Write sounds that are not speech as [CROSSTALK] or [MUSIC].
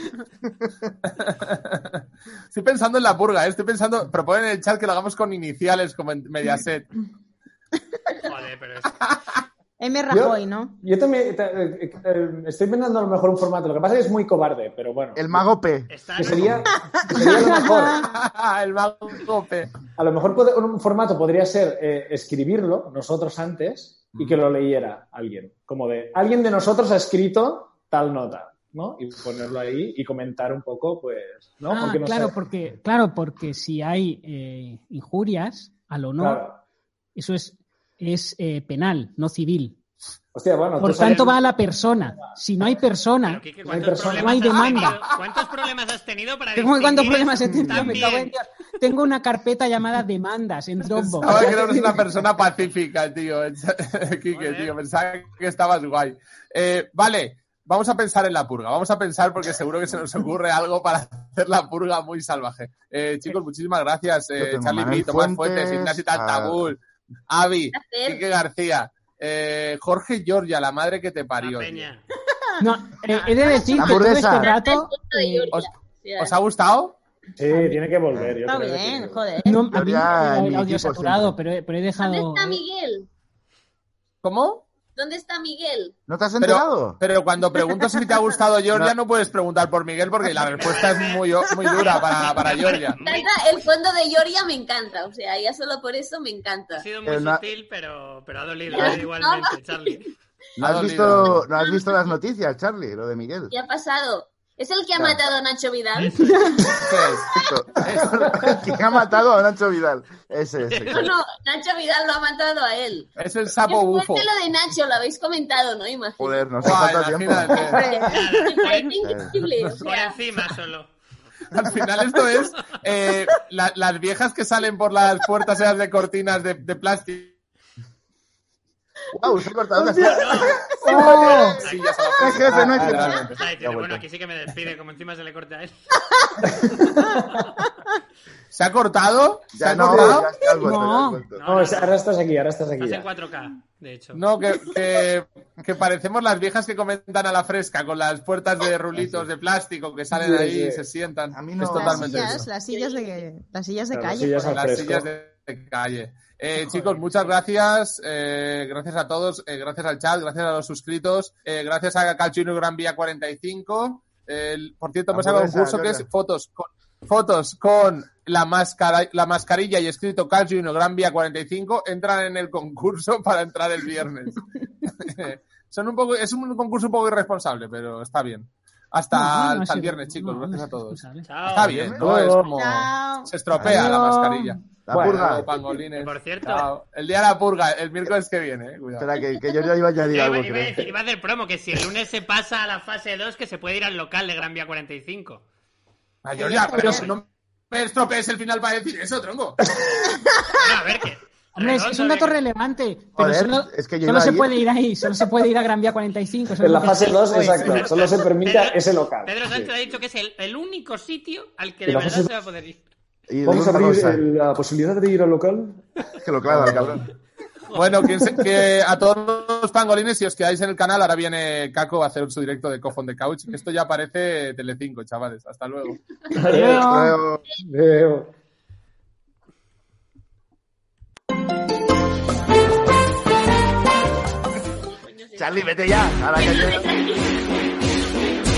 Estoy pensando en la purga, eh, estoy pensando, proponen en el chat que lo hagamos con iniciales como en Mediaset. Joder, pero es... M. Em, Rajoy, ¿no? Yo también ta- eh, eh, estoy pensando a lo mejor un formato. Lo que pasa es que es muy cobarde, pero bueno. El mago P. Está- Que [LAUGHS] sería, que sería lo mejor. [LAUGHS] el mago tope. A lo mejor pod- un formato podría ser eh, escribirlo nosotros antes y que lo leyera alguien. Como de, alguien de nosotros ha escrito tal nota, ¿no? Y ponerlo ahí y comentar un poco, pues, ¿no? Ah, Porque no claro, sé. porque, claro, porque si hay eh, injurias al honor, Claro. eso es, es eh, penal, no civil. Hostia, bueno, Por tú sabes- tanto, va a la persona. Si no hay persona, Pero, Quique, No hay ¿cuántos persona. problemas No hay has demanda. tenido? ¿Cuántos problemas has tenido para [LAUGHS] Tengo- ¿cuántos distinguir problemas he tenido? tan Me cago en bien? Dios. Tengo una carpeta llamada demandas en Dropbox. Pensaba que eres una persona pacífica, tío. [LAUGHS] Quique, Joder. tío. Pensaba que estabas guay. Eh, vale, vamos a pensar en la purga. Vamos a pensar porque seguro que se nos ocurre algo para hacer la purga muy salvaje. Eh, chicos, muchísimas gracias. Yo Eh, tengo Charlie Manuel Brito, Tomás Fuentes, Fuentes, Ignacio a- Tantabul, Avi, Placer. Quique García, eh, Jorge Georgia, la madre que te parió. La tío. peña. No, eh, he de decir que todo Hamburguesa. este rato eh, Georgia. ¿os- Sí, dale. ¿Os ha gustado? Sí, tiene que volver. yo Está creo que tiene bien, que volver. joder. no, a mí me Teoría queda en el mi audio equipo saturado, siempre. pero, he- pero he ¿Dónde dejado. está Miguel? ¿Cómo? ¿Dónde está Miguel? ¿No te has Pero, enterado? pero cuando pregunto si te ha gustado [LAUGHS] Georgia, no. puedes preguntar por Miguel porque la respuesta es muy, muy dura para, para Georgia. Muy- Canta, el fondo de Georgia me encanta, o sea, ya solo por eso me encanta. Ha sido muy Eh, na- sutil, pero, pero ha dolido Ya. eh, igualmente, Charlie. ¿No ha has, dolido. visto, ¿No has visto las noticias, Charlie? Lo de Miguel. ¿Qué ha pasado? ¿Es el que ha Ya. matado a Nacho Vidal? Eso es. Eso es. Esto. [LAUGHS] ¿Quién ha matado a Nacho Vidal? Ese, ese. [LAUGHS] No, no, Nacho Vidal lo ha matado a él. Es el Qué sapo bufo. fuerte lo de Nacho, lo habéis comentado, ¿no? Imagino. Joder, nos ha Buah, faltado tiempo. imagínate. Hombre, me parece increíble, o Por sea, encima solo. Al final esto es eh, la- las viejas que salen por las puertas esas de cortinas de, de plástico. Wow, se ha cortado una [LAUGHS] ¡Oh! Sí, ya se la- jefe, no hay Ah, jefe. realmente. Está Ya ha diciendo, vuelto. bueno, aquí sí que me despide, como encima se le corta a él. ¿Se ha cortado? ¿Se Ya ha no, cortado? ya, ya has vuelto, ya has No. vuelto. No, es- ahora estás aquí, ahora estás aquí. Estás en Ya. 4K, de hecho. No, que, que, que parecemos las viejas que comentan a la fresca con las puertas de rulitos de plástico que salen Sí, ahí sí. y se sientan. A mí no- Es Las totalmente eso. sillas, las sillas de, las sillas de Claro, calle. Ah, sillas joder. al las fresco. sillas de de calle. Eh, chicos, muchas gracias. eh, gracias a todos. eh, gracias al chat. Gracias a los suscritos. eh, gracias a Calchino Gran Vía 45. el- por cierto, hemos sacado un Hamburguesa, curso que es Georgia. fotos con, fotos con la, máscara, la mascarilla y escrito Calchino Gran Vía 45. Entran en el concurso para entrar el [LAUGHS] viernes. Son un poco, es un concurso un poco irresponsable, pero está bien. Hasta, No, no, no, hasta el sí, viernes, chicos. no, no, gracias no, a todos. no, no, no. Chao. Está bien, ¿no? Es Luego. como... Chao. Se estropea la Adiós. mascarilla. La Bueno, purga. Luego, pangolines. Por cierto. Chao. el día de la purga, el miércoles que viene, eh, cuidado. Espera, que, que yo ya iba a añadir Ya iba, algo. iba a creo. decir- iba a hacer promo que si el lunes se pasa a la fase 2 que se puede ir al local de Gran Vía 45. Ay, Georgia, pero si no me estropees el final para decir eso, [LAUGHS] tronco. Bueno, a ver qué. Hombre, es, es un dato relevante, pero Joder, solo, es que yo solo iba se a ir. puede ir ahí, solo se puede ir a Gran Vía 45. eso es En la lo que- fase eh, 2, exacto. Solo se permite Pedro- ese local. Pedro Sánchez ha dicho que es el, el único sitio al que Y de la verdad fase- se va a poder ir. Y digo Vamos a una abrir cosa, eh, la posibilidad de ir al local. que lo clava el cabrón. Bueno, quien se- que a todos los pangolines, si os quedáis en el canal, ahora viene Caco a hacer su directo de Cofón de Couch. Esto ya parece Telecinco, chavales. Hasta luego. Adiós. Ah. Pero- Veo. [LAUGHS] Charlie, vete ya. Ahora que te-